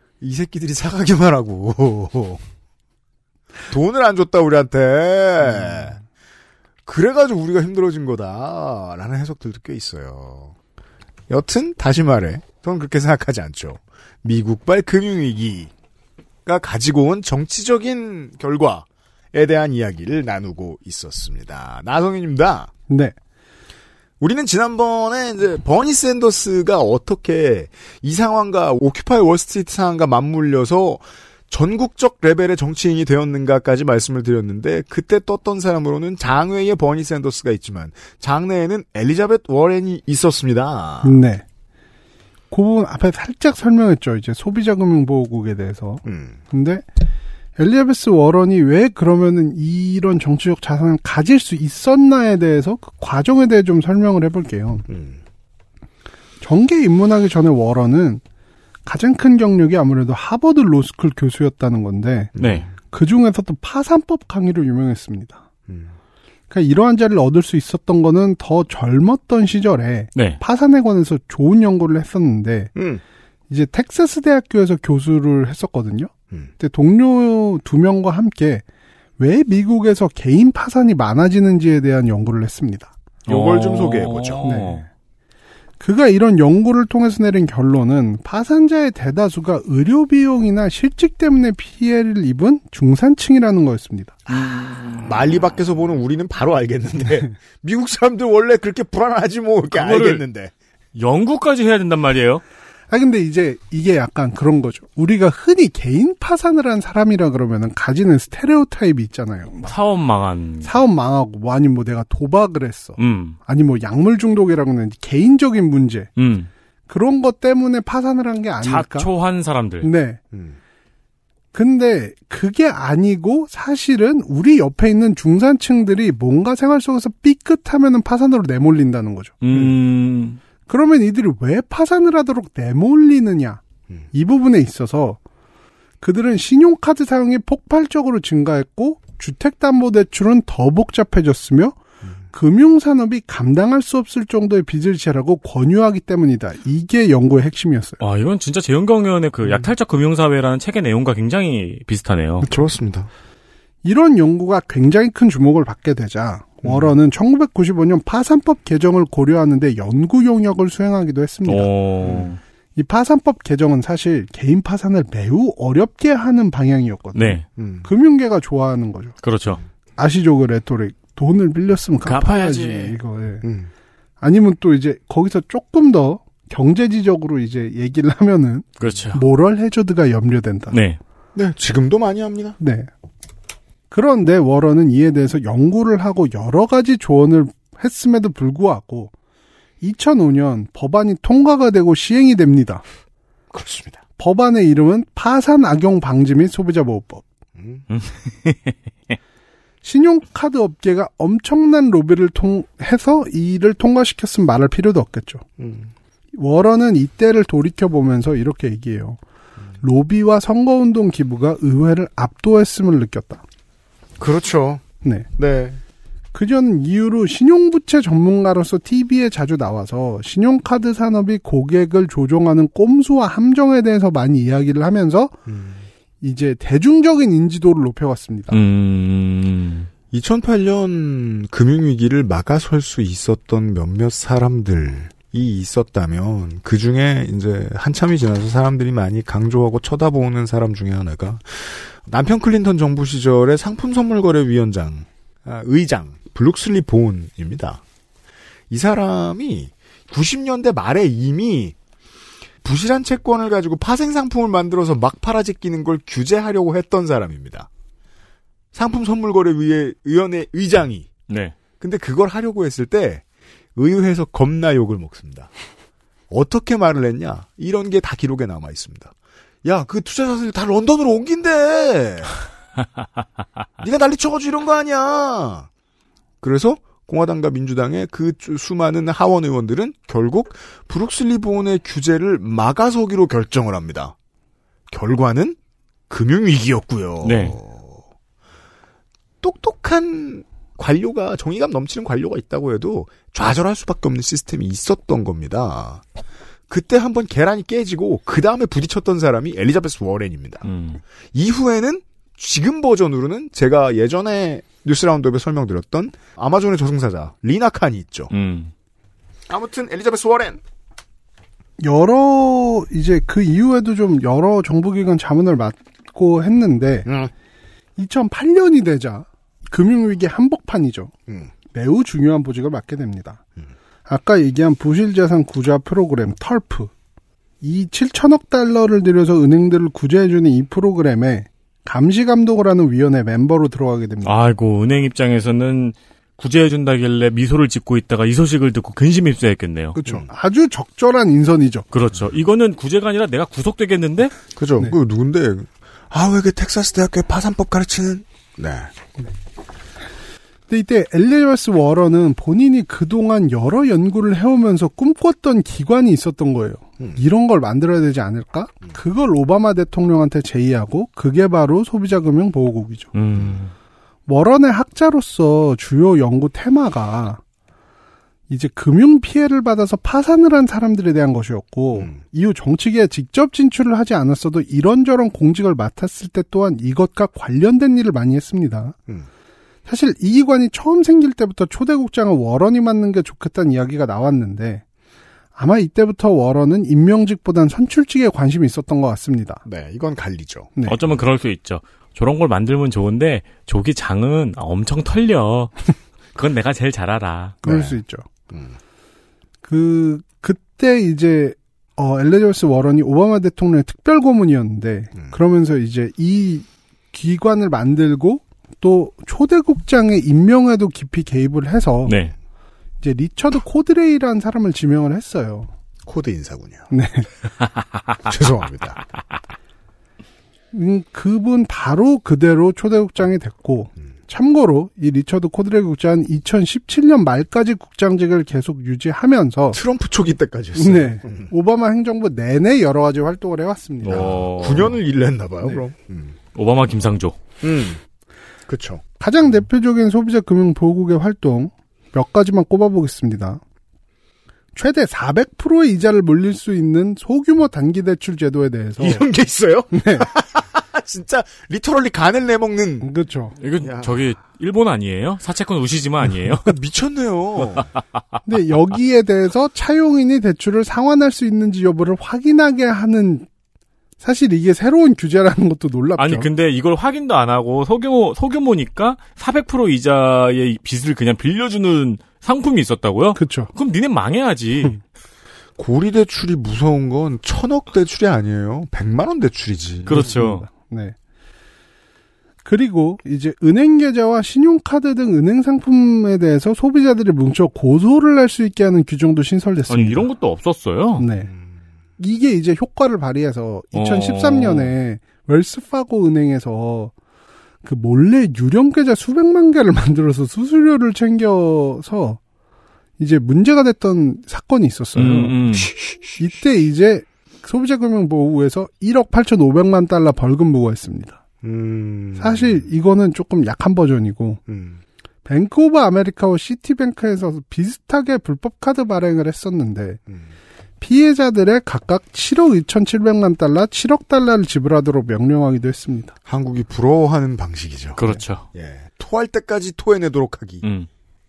이 새끼들이 사가기만 하고 돈을 안 줬다 우리한테. 그래가지고 우리가 힘들어진 거다라는 해석들도 꽤 있어요. 여튼 다시 말해, 저는 그렇게 생각하지 않죠. 미국발 금융위기가 가지고 온 정치적인 결과에 대한 이야기를 나누고 있었습니다. 나성인입니다. 네. 우리는 지난번에 이제 버니 샌더스가 어떻게 이 상황과 오큐파이 월스트리트 상황과 맞물려서 전국적 레벨의 정치인이 되었는가까지 말씀을 드렸는데 그때 떴던 사람으로는 장외에 버니 샌더스가 있지만 장내에는 엘리자벳 워렌이 있었습니다. 네. 그 부분 앞에 살짝 설명했죠. 이제 소비자 금융보호국에 대해서. 음. 근데 엘리자베스 워런이 왜 그러면은 이런 정치적 자산을 가질 수 있었나에 대해서 그 과정에 대해 좀 설명을 해볼게요. 음. 정계 입문하기 전에 워런은 가장 큰 경력이 아무래도 하버드 로스쿨 교수였다는 건데 네. 그 중에서도 파산법 강의로 유명했습니다. 음. 그러니까 이러한 자리를 얻을 수 있었던 거는 더 젊었던 시절에 네. 파산에 관해서 좋은 연구를 했었는데 음. 이제 텍사스 대학교에서 교수를 했었거든요. 음. 근데 동료 두 명과 함께 왜 미국에서 개인 파산이 많아지는지에 대한 연구를 했습니다. 요걸 좀 소개해 보죠. 어. 네. 그가 이런 연구를 통해서 내린 결론은 파산자의 대다수가 의료 비용이나 실직 때문에 피해를 입은 중산층이라는 거였습니다. 말리 밖에서 보는 우리는 바로 알겠는데 미국 사람들 원래 그렇게 불안하지 뭐 이렇게 알겠는데 연구까지 해야 된단 말이에요? 아 근데 이제 이게 약간 그런 거죠. 우리가 흔히 개인 파산을 한 사람이라 그러면은 가지는 스테레오 타입이 있잖아요. 막 사업 망한. 사업 망하고 뭐 아니면 뭐 내가 도박을 했어. 음. 아니 뭐 약물 중독이라고는 개인적인 문제 음. 그런 것 때문에 파산을 한 게 아닐까? 자초한 사람들. 네. 음. 근데 그게 아니고 사실은 우리 옆에 있는 중산층들이 뭔가 생활 속에서 삐끗하면은 파산으로 내몰린다는 거죠. 음. 그러면 이들이 왜 파산을 하도록 내몰리느냐? 음. 이 부분에 있어서 그들은 신용카드 사용이 폭발적으로 증가했고 주택담보대출은 더 복잡해졌으며 금융산업이 감당할 수 없을 정도의 빚을 지라고 권유하기 때문이다. 이게 연구의 핵심이었어요. 와, 이건 진짜 재영경 의원의 그 약탈적 금융사회라는 책의 내용과 굉장히 비슷하네요. 그렇습니다. 이런 연구가 굉장히 큰 주목을 받게 되자 워런은 1995년 파산법 개정을 고려하는데 연구 용역을 수행하기도 했습니다. 오. 이 파산법 개정은 사실 개인 파산을 매우 어렵게 하는 방향이었거든요. 네. 음. 금융계가 좋아하는 거죠. 그렇죠. 아시죠 그 레토릭. 돈을 빌렸으면 갚아야지. 갚아야지. 이거. 예. 음. 아니면 또 이제 거기서 조금 더 경제지적으로 이제 얘기를 하면은 그렇죠. 모럴 해저드가 염려된다. 네. 네, 지금도 많이 합니다. 네. 그런데 워런은 이에 대해서 연구를 하고 여러 가지 조언을 했음에도 불구하고 2005년 법안이 통과가 되고 시행이 됩니다. 그렇습니다. 법안의 이름은 파산 악용 방지 및 소비자 보호법. 음. 신용카드 업계가 엄청난 로비를 통해서 이 일을 통과시켰으면 말할 필요도 없겠죠. 음. 워런은 이때를 돌이켜 보면서 이렇게 얘기해요. 로비와 선거운동 기부가 의회를 압도했음을 느꼈다. 그렇죠. 네. 네. 그전 이후로 신용부채 전문가로서 TV에 자주 나와서 신용카드 산업이 고객을 조종하는 꼼수와 함정에 대해서 많이 이야기를 하면서 음. 이제 대중적인 인지도를 높여왔습니다. 음. 2008년 금융위기를 막아설 수 있었던 몇몇 사람들이 있었다면 그 중에 이제 한참이 지나서 사람들이 많이 강조하고 쳐다보는 사람 중에 하나가 남편 클린턴 정부 시절의 상품 선물 거래 위원장 아, 의장 블룩슬리 본입니다. 이 사람이 90년대 말에 이미 부실한 채권을 가지고 파생 상품을 만들어서 막 팔아제끼는 걸 규제하려고 했던 사람입니다. 상품 선물 거래 위에 위원회 의장이 네. 근데 그걸 하려고 했을 때 의회에서 겁나 욕을 먹습니다. 어떻게 말을 했냐? 이런 게 다 기록에 남아 있습니다. 야, 그 투자 자산을 다 런던으로 옮긴대. 네가 난리 쳐가지고 이런 거 아니야. 그래서 공화당과 민주당의 그 수많은 하원 의원들은 결국 브룩슬리 본의 규제를 막아서기로 결정을 합니다. 결과는 금융위기였고요. 네. 똑똑한 관료가 정의감 넘치는 관료가 있다고 해도 좌절할 수밖에 없는 시스템이 있었던 겁니다. 그때 한번 계란이 깨지고 그 다음에 부딪혔던 사람이 엘리자베스 워렌입니다. 음. 이후에는 지금 버전으로는 제가 예전에 뉴스 라운드업에 설명드렸던 아마존의 저승사자 리나 칸이 있죠. 음. 아무튼 엘리자베스 워렌 여러 이제 그 이후에도 좀 여러 정부기관 자문을 맡고 했는데 음. 2008년이 되자 금융위기 한복판이죠. 음. 매우 중요한 보직을 맡게 됩니다. 아까 얘기한 부실자산 구자 프로그램 털프 이 7천억 달러를 들여서 은행들을 구제해주는 이 프로그램에 감시 감독을 하는 위원회 멤버로 들어가게 됩니다. 아이고 은행 입장에서는 구제해준다길래 미소를 짓고 있다가 이 소식을 듣고 근심 입수했겠네요. 그렇죠. 아주 적절한 인선이죠. 그렇죠. 이거는 구제가 아니라 내가 구속되겠는데? 그죠. 네. 그 누군데? 아, 왜 그 텍사스 대학교에 파산법 가르치는? 네. 근데 이때 엘리자베스 워런은 본인이 그동안 여러 연구를 해오면서 꿈꿨던 기관이 있었던 거예요. 음. 이런 걸 만들어야 되지 않을까? 그걸 오바마 대통령한테 제의하고 그게 바로 소비자금융보호국이죠. 음. 워런의 학자로서 주요 연구 테마가 이제 금융 피해를 받아서 파산을 한 사람들에 대한 것이었고 음. 이후 정치계에 직접 진출을 하지 않았어도 이런저런 공직을 맡았을 때 또한 이것과 관련된 일을 많이 했습니다. 음. 사실 이 기관이 처음 생길 때부터 초대국장을 워런이 맡는 게 좋겠다는 이야기가 나왔는데 아마 이때부터 워런은 임명직보단 선출직에 관심이 있었던 것 같습니다. 네, 이건 갈리죠. 네. 어쩌면 그럴 수 있죠. 저런 걸 만들면 좋은데 조기 장은 엄청 털려. 그건 내가 제일 잘 알아. 그럴 네. 수 있죠. 음. 그 그때 이제 어 엘리자베스 워런이 오바마 대통령의 특별 고문이었는데 음. 그러면서 이제 이 기관을 만들고 또 초대국장의 임명에도 깊이 개입을 해서 네. 이제 리처드 코드레이라는 사람을 지명을 했어요. 코드 인사군요. 네. 죄송합니다. 음, 그분 바로 그대로 초대국장이 됐고 음. 참고로 이 리처드 코드레이 국장은 2017년 말까지 국장직을 계속 유지하면서 트럼프 초기 때까지 했어요. 네. 음. 오바마 행정부 내내 여러 가지 활동을 해왔습니다. 어, 9년을 일을 했나 봐요, 네. 그럼. 음. 오바마 김상조. 음. 그쵸. 가장 대표적인 소비자 금융 보호국의 활동 몇 가지만 꼽아보겠습니다. 최대 400%의 이자를 물릴 수 있는 소규모 단기 대출 제도에 대해서 이런 게 있어요? 네. 진짜 리터럴리 간을 내먹는 그렇죠. 이건 야. 저기 일본 아니에요? 사채권 우시지마 아니에요? 미쳤네요. 근데 여기에 대해서 차용인이 대출을 상환할 수 있는지 여부를 확인하게 하는 사실 이게 새로운 규제라는 것도 놀랍죠. 아니 근데 이걸 확인도 안 하고 소규모 소규모니까 400% 이자의 빚을 그냥 빌려주는 상품이 있었다고요? 그렇죠. 그럼 니네 망해야지. 고리 대출이 무서운 건 천억 대출이 아니에요. 백만 원 대출이지. 그렇죠. 네. 그리고 이제 은행 계좌와 신용카드 등 은행 상품에 대해서 소비자들이 뭉쳐 고소를 할 수 있게 하는 규정도 신설됐습니다. 아니 이런 것도 없었어요. 네. 이게 이제 효과를 발휘해서 2013년에 웰스파고 은행에서 그 몰래 유령 계좌 수백만 개를 만들어서 수수료를 챙겨서 이제 문제가 됐던 사건이 있었어요. 음, 음. 이때 이제 소비자금융보호부에서 1억 8,500만 달러 벌금 부과했습니다. 음. 사실 이거는 조금 약한 버전이고 음. 뱅크 오브 아메리카와 시티뱅크에서 비슷하게 불법 카드 발행을 했었는데 음. 피해자들의 각각 7억 2,700만 달러, 7억 달러를 지불하도록 명령하기도 했습니다. 한국이 부러워하는 방식이죠. 그렇죠. 예. 토할 때까지 토해내도록 하기. 음.